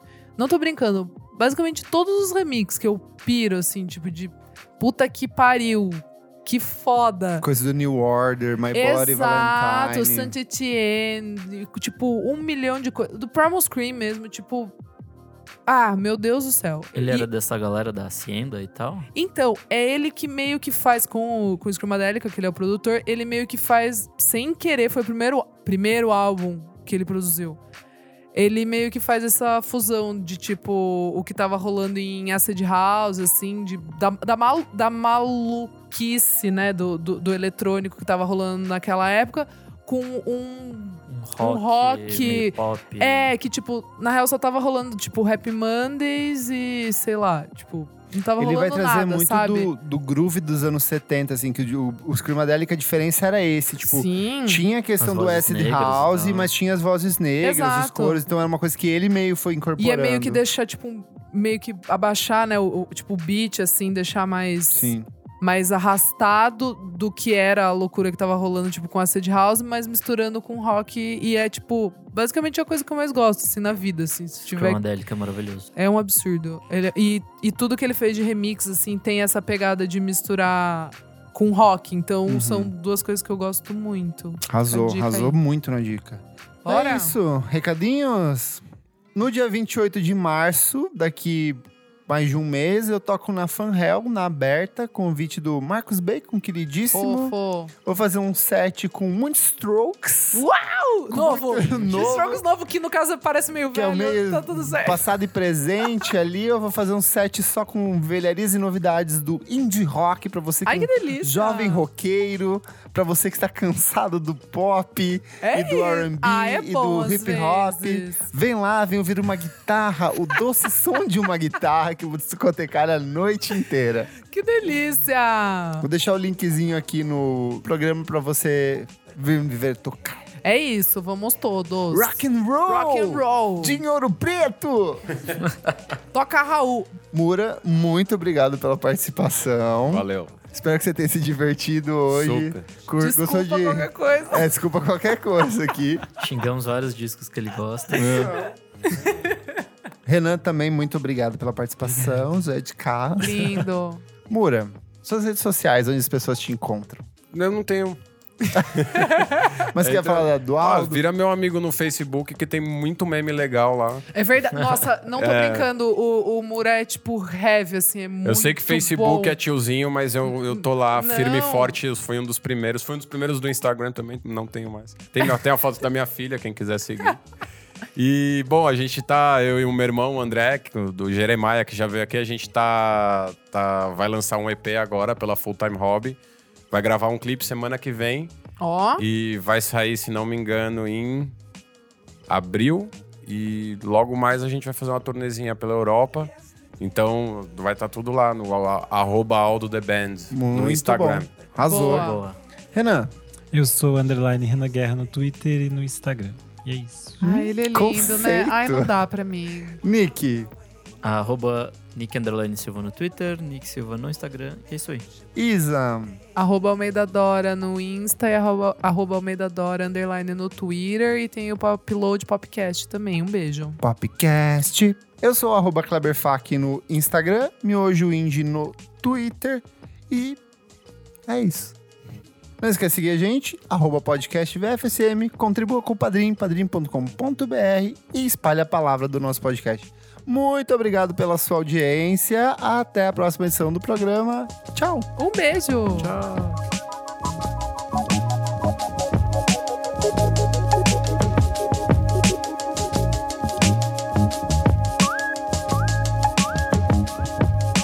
Não tô brincando. Basicamente, todos os remixes que eu piro, assim, tipo, de puta que pariu. Que foda. Coisa do New Order, My Body Hum. Exato, Valentine. Saint Etienne, tipo, um milhão de coisas. Do Primal Scream mesmo, tipo. Ah, meu Deus do céu. Ele E- era dessa galera da Hacienda e tal? então, é ele que meio que faz com o, com o Screamadelica, que ele é o produtor, ele meio que faz sem querer, foi o primeiro, primeiro álbum que ele produziu. ele meio que faz essa fusão de tipo o que tava rolando em Acid House, assim, de, da, da, mal, da maluquice, né, do, do, do eletrônico que tava rolando naquela época, com um. Um rock, rock, meio pop. É, que tipo, na real só tava rolando, tipo, Happy Mondays e sei lá, tipo, não tava Ele vai rolando trazer nada, muito sabe? do, do groove dos anos 70, assim, que o, os Climadélica, a diferença era esse, tipo... Sim. Tinha a questão As do vozes acid negras e house, tal. né? mas tinha as vozes negras, os Exato. cores, então era uma coisa que ele meio foi incorporando. E é meio que deixar, tipo, um- meio que abaixar, né? O, o- tipo, o beat, assim, deixar mais, Sim. mais arrastado do que era a loucura que tava rolando, tipo, com a Acid House, mas misturando com rock. E é, tipo, basicamente a coisa que eu mais gosto, assim, na vida, assim. Se tiver. Cromadélica, maravilhoso. É um absurdo. Ele- e, e tudo que ele fez de remix, assim, tem essa pegada de misturar com rock. Então, Uhum. são duas coisas que eu gosto muito. Arrasou, dica arrasou aí. muito na dica. Bora. É isso, recadinhos. No dia 28 de março, daqui mais de um mês, eu toco na Fan Hell, na aberta, convite do Marcos Bacon, queridíssimo. Fofo. Vou fazer um set com muitos strokes. Novo! Novo. Strokes novo, que no caso parece meio Que é velho. o meio- Tá tudo certo. Passado e presente ali, eu vou fazer um set só com velharias e novidades do indie rock pra você que Ai, que delícia. jovem roqueiro, pra você que está cansado do pop É e do isso. R&B Ah, é e bom do às hip hop. vezes. Vem lá, vem ouvir uma guitarra, o doce som de uma guitarra que eu vou discotecar a noite inteira. Que delícia. Vou deixar o linkzinho aqui no programa pra você vir me ver tocar. É isso, vamos todos. Rock and roll! Rock and roll. De ouro preto! Toca Raul. Mura, muito obrigado pela participação. Valeu. Espero que você tenha se divertido hoje. Super. Cur- Desculpa qualquer coisa. É, desculpa qualquer coisa aqui. Xingamos vários discos que ele gosta. Renan, também muito obrigado pela participação. Zé de cá. Lindo. Mura, suas redes sociais, onde as pessoas te encontram. Eu não tenho. Mas quer Então, falar do Ah, Aldo? vira meu amigo no Facebook que tem muito meme legal lá. É verdade. Nossa, não tô É. brincando. O, o Mura é tipo heavy, assim, é muito eu sei que Facebook bom. é tiozinho, mas eu, eu tô lá firme e Não. forte. Eu fui um dos primeiros. Fui um dos primeiros do Instagram também, não tenho mais. Tem até a foto da minha filha, quem quiser seguir. E, bom, a gente tá, eu e o meu irmão, o André, que- do Jeremiah, que já veio aqui, a gente tá, tá vai lançar um EP agora pela Full Time Hobby. Vai gravar um clipe semana que vem. Ó, E vai sair, se não me engano, em abril. E logo mais a gente vai fazer uma turnezinha pela Europa. Então vai estar tudo lá no a- arroba Aldo The Band Muito no Instagram. bom. Arrasou. Boa. Boa. Renan, Eu sou underline Renan Guerra no Twitter e no Instagram. E é isso. ai, ele é lindo, né? conceito. Ai, não dá pra mim. Nick, Arroba Nick Underline Silva no Twitter, Nick Silva no Instagram. E é isso aí. Isa, Arroba Almeida Dora no Insta e arroba, arroba Almeida Dora underline no Twitter. E tem o upload podcast também. Um beijo. Popcast. Eu sou o arroba Kleberfac no Instagram, Miojo Indie no Twitter e é isso. Não esquece de seguir a gente, arroba podcast VFSM, contribua com o padrim, padrim.com.br e espalha a palavra do nosso podcast. Muito obrigado pela sua audiência, até a próxima edição do programa. Tchau! Um beijo. Tchau.